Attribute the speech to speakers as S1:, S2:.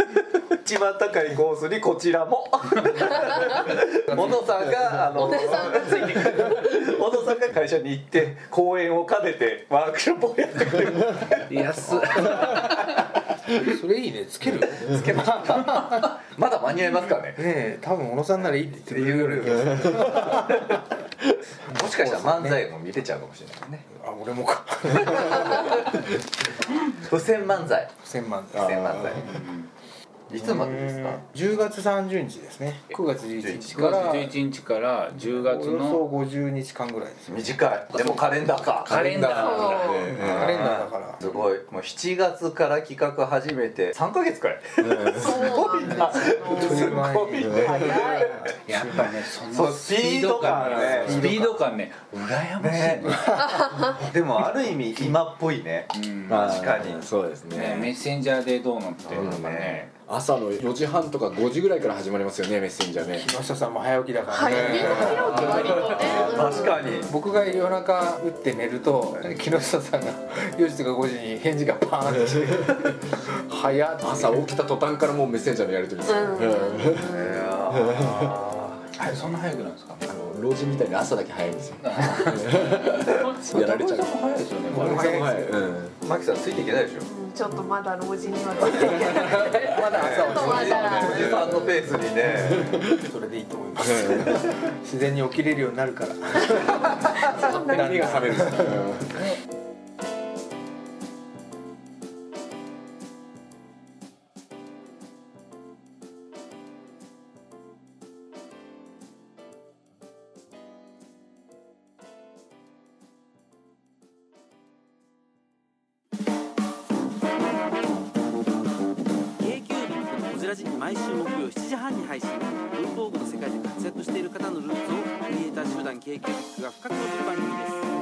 S1: 一番高いコースにこちら も小野さんがあの小野さんがついてくる小野さんが会社に行って講演を兼ねてワークショップをやってくれる
S2: 安い
S3: それいいねつけるね
S1: つけました まだ間に合いますかね
S3: え多分小野さんならいいって言ってくれるような気がする
S1: もしかしたら漫才も見れちゃうかもしれないね
S3: あ俺もか
S1: 付箋漫才
S3: 1000万
S1: 付箋漫才いつまでですか
S3: 10月30日ですね9月11日から
S2: 9月11日から10月
S3: およそ
S2: の
S3: 50日間ぐらいです
S1: 短いでもカレンダーか
S2: カレンダーぐらい
S4: そう
S3: カレンダーだから
S1: すごいもう7月から企画始めて3か月くらい
S4: そうなんですよ
S3: すごいね
S4: 早い
S2: やっぱねそ
S1: そ
S2: の
S1: う
S2: スピード感ね
S1: ス
S2: ス
S1: ピ
S2: ピ
S1: ー
S2: ー
S1: ド
S2: ド感ね羨まし
S1: ね
S2: い
S1: でもある意味今っぽいね
S2: うんね
S5: あー
S1: 確かに
S5: そうですね
S2: メッセンジャーでどうのっていうのがね
S5: 朝の4時半とか5時ぐらいから始まりますよねメッセンジャーね
S3: 木下さんも早起きだから
S4: 早
S3: ね
S4: い早起き割とね
S1: 確かに
S3: 僕が夜中打って寝ると木下さんが4時とか5時に返事がパ ーンって早っ
S5: 朝起きた途端からもうメッセンジャーのやり取りですよ、うん
S2: はいそんな早くなんですか
S5: あの老人みたいに朝だけ早いんですよ やられちゃう
S2: 早いですよね
S5: 高井さんも早いうん
S1: マキさんついていけないでしょ
S4: うんちょっとまだ老人にはついていけないまだ朝起きま
S1: おじさんのペースにね
S3: それでいいと思います 自然に起きれるようになるから
S4: そんなに
S5: 目が覚める
S6: ジラジ毎週木曜7時半に配信文房具の世界で活躍している方のルーツをクリエイター集団 KQ が深く落ちる番組で